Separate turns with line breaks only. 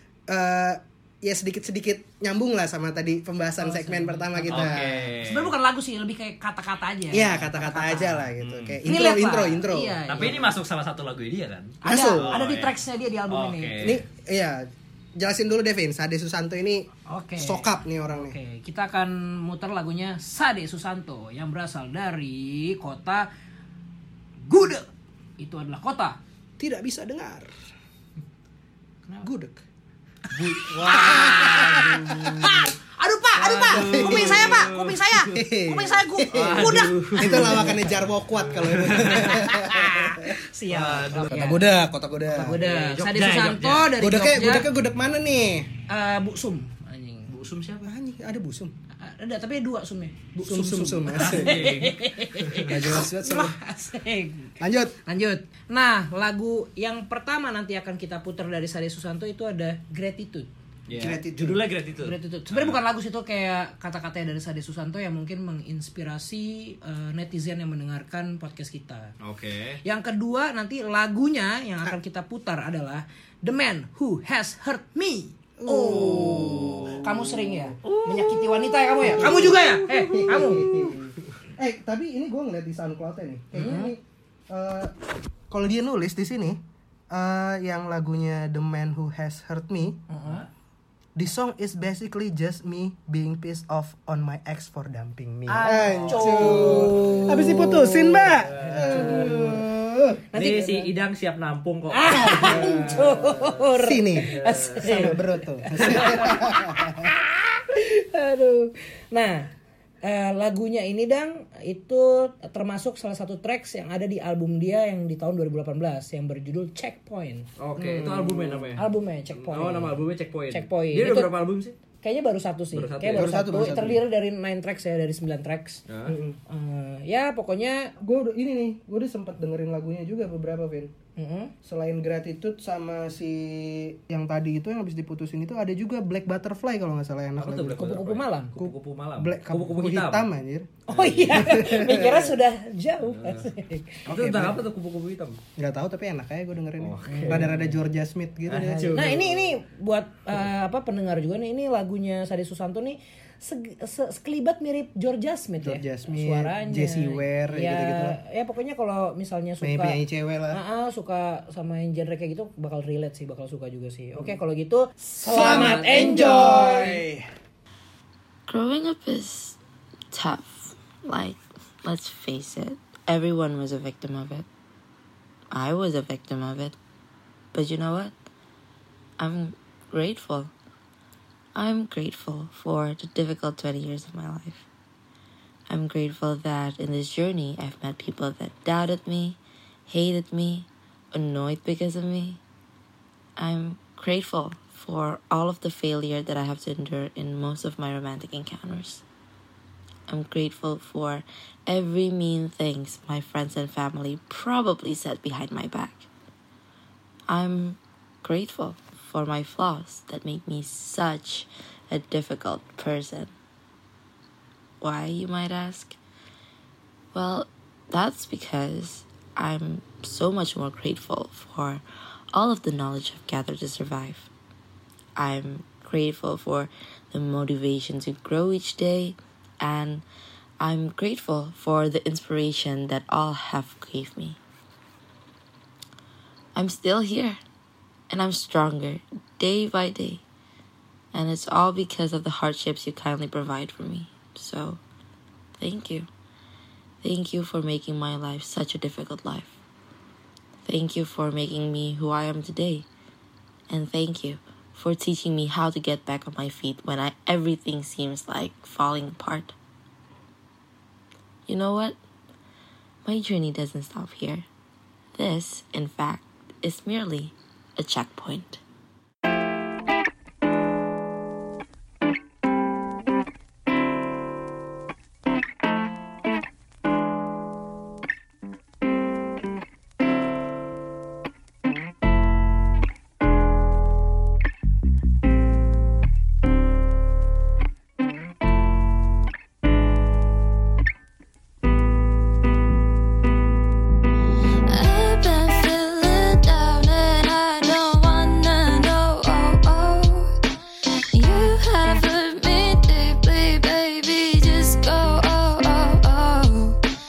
eh ya sedikit-sedikit nyambung lah sama tadi pembahasan segmen pertama kita.
Oh, Oke.
Sebenarnya bukan lagu sih, lebih kayak kata-kata aja.
Iya, kata-kata aja lah gitu.
Hmm.
Kayak
Ini
intro
lihat,
intro
Pak.
intro.
Iya.
Tapi ini masuk salah satu lagu dia kan?
Ada,
Masuk.
ada di
Oh, iya.
tracksnya dia di album ini.
Oke.
Ini iya, jelasin dulu Devin, Sade Susanto ini
Oke.
sokap nih orang nih.
Oke, kita akan muter lagunya Sade Susanto yang berasal dari kota Gude. Itu adalah kota.
Tidak bisa dengar. Gudeg.
Pak, aduh Pak, aduh Pak, kuping saya Pak, kuping saya, kuping saya gu gudeg.
itu lawakannya Jarwo kuat kalau ini.
Siap.
Kota
Ya.
gudeg, kota gudeg.
Gudeg.
Jogja,
Sade Susanto
Jogja.
dari
Gudegnya,
Jogja.
gudegnya gudeg mana nih?
Eh, Bu Sum. Anjing. Bu Sum siapa?
Anjing, ada busum.
Ada tapi dua sumnya. Bu
Sum sum sum. asik. Nggak jelas banget, sum.
Wah, asik.
Lanjut.
Lanjut. Nah, lagu yang pertama nanti akan kita putar dari Sade Susanto itu ada Gratitude.
Ya.
Gratitude.
Judulnya Gratitude.
Gratitude. Sebenarnya bukan lagu sih itu kayak kata-kata dari Sade Susanto yang mungkin menginspirasi eh, netizen yang mendengarkan podcast kita.
Oke.
Yang kedua nanti lagunya yang akan kita putar adalah The Man Who Has Hurt Me. Oh, kamu sering ya menyakiti wanita ya kamu ya? Kamu juga ya? Eh, kamu.
Eh, tapi ini gue ngeliat di SoundCloud-nya nih. Kayaknya ini eh, kalau dia nulis di sini eh, yang lagunya The Man Who Has Hurt Me. The song is basically just me being pissed off on my ex for dumping me. Ancur. Habis diputusin, Mbak. Aduh.
Nanti si Idang siap nampung kok.
Hancur.
Sini.
Asik.
Sama perut tuh.
Aduh. Nah, eh, lagunya ini dang itu termasuk salah satu tracks yang ada di album dia yang di tahun 2018 yang berjudul Checkpoint.
Oke, itu albumnya namanya.
Albumnya Checkpoint.
Oh, nama albumnya Checkpoint.
Checkpoint.
Dia udah
Itu-
berapa album sih?
Kayaknya baru satu sih.
Baru satu
Kayak
ya?
baru,
Baru satu,
satu.
baru satu.
Terdiri dari 9 tracks ya, dari 9 tracks. Mm-mm. Eh, ya pokoknya
gue udah ini nih, gue udah sempet dengerin lagunya juga beberapa, Vin.
mm-mm.
Selain gratitude sama si yang tadi itu yang habis diputusin itu ada juga Black Butterfly kalau nggak salah yang anak
Apa tuh
lagu.
Black
kupu-kupu
Butterfly?
malam.
Kupu-kupu malam.
Black
kupu-kupu hitam.
anjir.
Oh
ya.
iya, mikirnya sudah jauh. Asik.
Itu tentang apa tuh kupu-kupu hitam?
Nggak tahu tapi enak aja gue dengerin. Rada-rada Georgia Smith gitu deh.
Nah ini ini buat eh, apa pendengar juga nih ini lagunya Sade Susanto nih seg- se- sekelibat mirip Georgia Smith
Georgia
ya
Smith,
suaranya
Jessie Ware,
ya,
gitu-gitu lah.
ya pokoknya kalau misalnya suka
Penyanyi- penyanyi cewek lah.
Ah, ah, suka sama yang genre kayak gitu bakal relate sih bakal suka juga sih oke kalau gitu
Hmm. Selamat enjoy.
Growing up is tough. Like, let's face it, everyone was a victim of it. I was a victim of it. But you know what? I'm grateful. I'm grateful for the difficult 20 years of my life. I'm grateful that in this journey I've met people that doubted me, hated me, annoyed because of me. I'm grateful for all of the failure that I have to endure in most of my romantic encounters. I'm grateful for every mean things my friends and family probably said behind my back. I'm grateful for my flaws that make me such a difficult person. Why, you might ask? Well, that's because I'm so much more grateful for all of the knowledge I've gathered to survive. I'm grateful for the motivation to grow each day, and I'm grateful for the inspiration that all have gave me. I'm still here, and I'm stronger day by day, and it's all because of the hardships you kindly provide for me. So, thank you. Thank you for making my life such a difficult life. Thank you for making me who I am today. And thank you for teaching me how to get back on my feet when I, everything seems like falling apart. You know what? My journey doesn't stop here. This, in fact, is merely a checkpoint.
Oh, oh, oh,